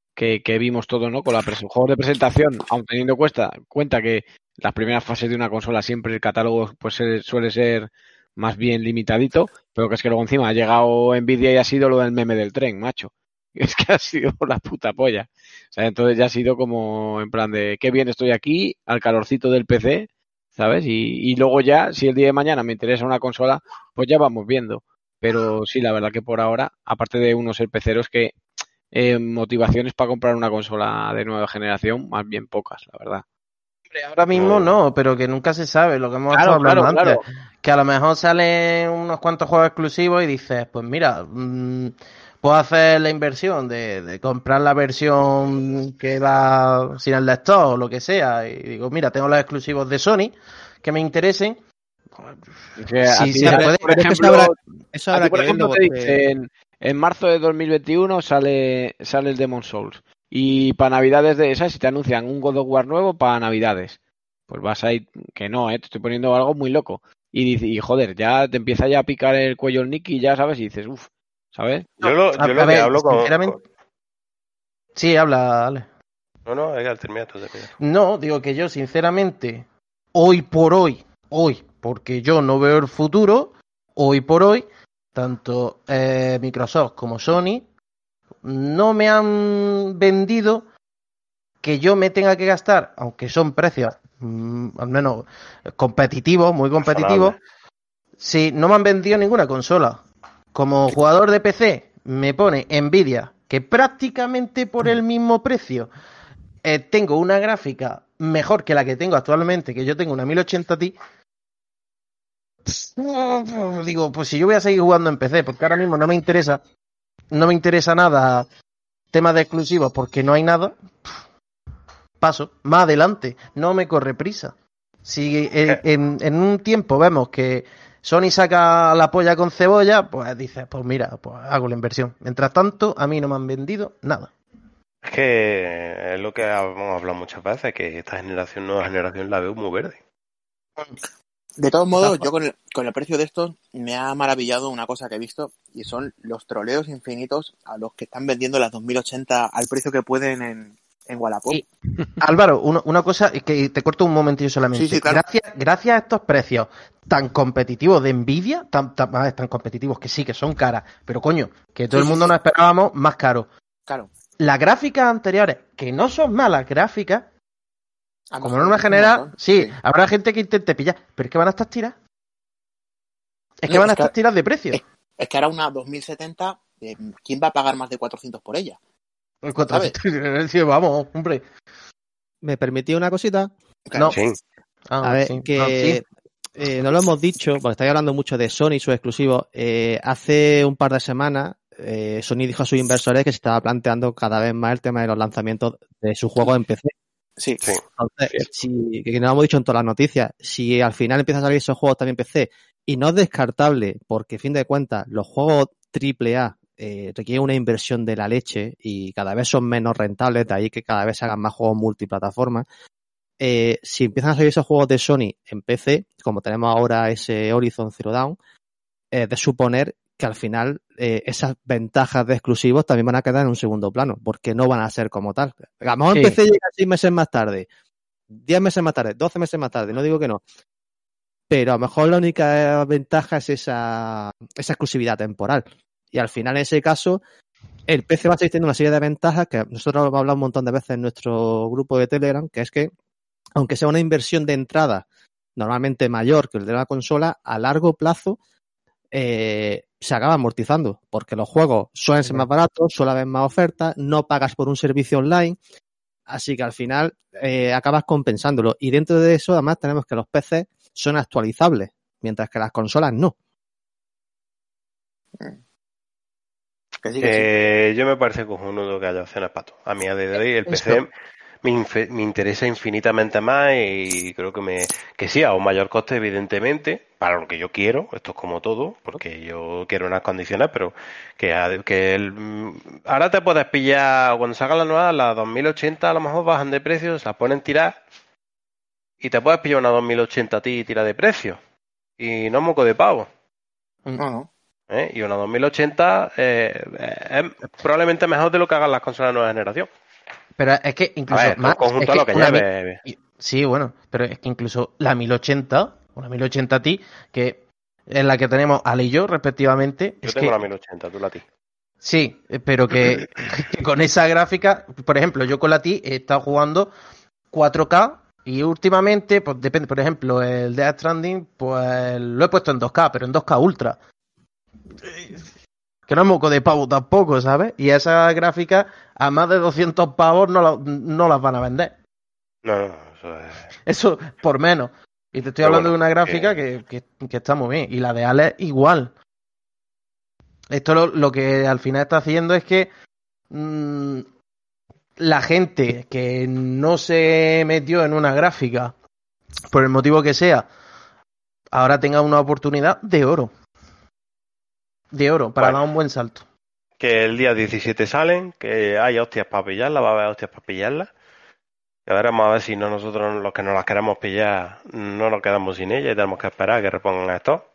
que, que vimos todo, ¿no? Con la juegos de presentación, aun teniendo cuesta, cuenta que las primeras fases de una consola siempre el catálogo pues se- suele ser más bien limitadito, pero que es que luego encima ha llegado Nvidia y ha sido lo del meme del tren, macho. Es que ha sido la puta polla. O sea, entonces ya ha sido como en plan de qué bien estoy aquí, al calorcito del PC, ¿sabes? Y, y luego ya, si el día de mañana me interesa una consola, pues ya vamos viendo. Pero sí, la verdad que por ahora, aparte de unos ser peceros que eh, motivaciones para comprar una consola de nueva generación, más bien pocas, la verdad. Hombre, ahora mismo no, pero que nunca se sabe, lo que hemos Claro, estado hablando claro, antes. Que a lo mejor salen unos cuantos juegos exclusivos y dices, pues mira, mm, puedo hacer la inversión de, de comprar la versión que va sin el lector o lo que sea. Y digo, mira, tengo los exclusivos de Sony que me interesen. Por ejemplo, te dicen, en marzo de 2021 sale, sale el Demon Souls. Y para Navidades de esas, si te anuncian un God of War nuevo para Navidades, pues vas a ir, que no, ¿eh? te estoy poniendo algo muy loco. Y, y joder, ya te empieza ya a picar el cuello el Nick y ya sabes, y dices, uff, ¿sabes? Yo lo, yo a lo que ver, hablo con, sinceramente- Sí, habla, Ale. No, no, Edgar, termina termina. No, digo que yo, sinceramente, hoy por hoy, hoy, porque yo no veo el futuro, hoy por hoy, tanto eh, Microsoft como Sony no me han vendido que yo me tenga que gastar, aunque son precios mm, al menos competitivos, muy competitivos, si no me han vendido ninguna consola. Como jugador de PC me pone Nvidia, que prácticamente por el mismo precio eh, tengo una gráfica mejor que la que tengo actualmente, que yo tengo una 1080 Ti. Digo, pues si yo voy a seguir jugando en PC, porque ahora mismo no me interesa, no me interesa nada temas de exclusivos porque no hay nada, paso, más adelante, no me corre prisa. Si en, en- en un tiempo vemos que Sony saca la polla con cebolla, pues dices, pues mira, pues hago la inversión. Mientras tanto, a mí no me han vendido nada. Es que es lo que hemos hablado muchas veces, que esta generación, nueva generación, la veo muy verde. De todos modos, yo con el, con el precio de estos me ha maravillado una cosa que he visto y son los troleos infinitos a los que están vendiendo las 2080 al precio que pueden en, en Wallapop. Álvaro, una, una cosa que te corto un momentillo solamente. Sí, sí, claro. gracias, gracias a estos precios tan competitivos de Nvidia, tan, tan, tan competitivos que sí, que son caras, pero coño, que todo Sí, el mundo sí. nos esperábamos más caro. Claro. Las gráficas anteriores, que no son malas gráficas, A lo como mejor norma es un general, sí, habrá gente que intente pillar, pero es que van a estar tiradas. Es que No, van a es que- estar tiras de precio. es- Es que ahora una 2070, eh, ¿quién va a pagar más de 400 por ella? El 400, sí, vamos, hombre. ¿Me permití una cosita? No. Sí. Ah, A ver, sí. que No, sí. eh, no lo hemos dicho, porque estáis hablando mucho de Sony y sus exclusivos. Eh, hace un par de semanas, eh, Sony dijo a sus inversores que se estaba planteando cada vez más el tema de los lanzamientos de sus juegos en PC. Sí. Sí. Entonces, si, que no lo hemos dicho en todas las noticias, si al final empiezan a salir esos juegos también en PC, y no es descartable, porque a fin de cuentas, los juegos AAA eh, requieren una inversión de la leche y cada vez son menos rentables, de ahí que cada vez se hagan más juegos multiplataformas. Eh, si empiezan a salir esos juegos de Sony en PC, como tenemos ahora ese Horizon Zero Dawn, es de suponer que al final eh, esas ventajas de exclusivos también van a quedar en un segundo plano, porque no van a ser como tal. A lo mejor en. PC llega seis meses más tarde, 10 meses más tarde, 12 meses más tarde, no digo que no. Pero a lo mejor la única ventaja es esa, esa exclusividad temporal. Y al final, en ese caso, el PC va a seguir teniendo una serie de ventajas que nosotros hemos hablado un montón de veces en nuestro grupo de Telegram, que es que, aunque sea una inversión de entrada normalmente mayor que el de la consola, a largo plazo eh, se acaba amortizando, porque los juegos suelen ser más baratos, suele haber más ofertas, no pagas por un servicio online, así que al final eh, acabas compensándolo. Y dentro de eso, además, tenemos que los PCs son actualizables, mientras que las consolas no. Que sí, que sí. Eh, yo me parece cojonudo que haya opciones para todo. A mí a día de hoy el. PC me, interesa infinitamente más y creo que me que sí, a un mayor coste evidentemente, para lo que yo quiero, esto es como todo, porque yo quiero unas condiciones, pero que, a- que el- mm, ahora te puedes pillar, cuando salgan las nuevas, las 2080 a lo mejor bajan de precio, se las ponen tirar y te puedes pillar una 2080 a ti y tira de precio. Y no moco de pavo. No, no. ¿Eh? Y una 2080 eh, es probablemente mejor de lo que hagan las consolas de nueva generación. Pero es que A incluso ver, más. conjunto es a lo que una lleve. mi- Sí, bueno, pero es que incluso la 1080, una 1080 Ti, que es la que tenemos Ale y yo, respectivamente, Yo es tengo que la 1080, tú la ti. Sí, pero que, que con esa gráfica, por ejemplo, yo con la Ti he estado jugando 4K y últimamente, pues depende, por ejemplo, el Death Stranding, pues lo he puesto en 2K, pero en 2K Ultra. Que no es moco de pavo tampoco, ¿sabes? Y esas gráficas a más de 200 pavos no, la- no las van a vender. No, no, eso es. Eso por menos. Y te estoy hablando bueno, de una gráfica que, que- que está muy bien. Y la de Alex igual. Esto lo, lo que al final está haciendo es que mm, la gente que no se metió en una gráfica, por el motivo que sea, ahora tenga una oportunidad de oro. De oro, para Bueno. dar un buen salto. Que el día 17 salen, que hay hostias para pillarlas, va a haber hostias para pillarlas. Y ahora vamos a ver si no nosotros los que nos las queremos pillar no nos quedamos sin ellas y tenemos que esperar a que repongan esto.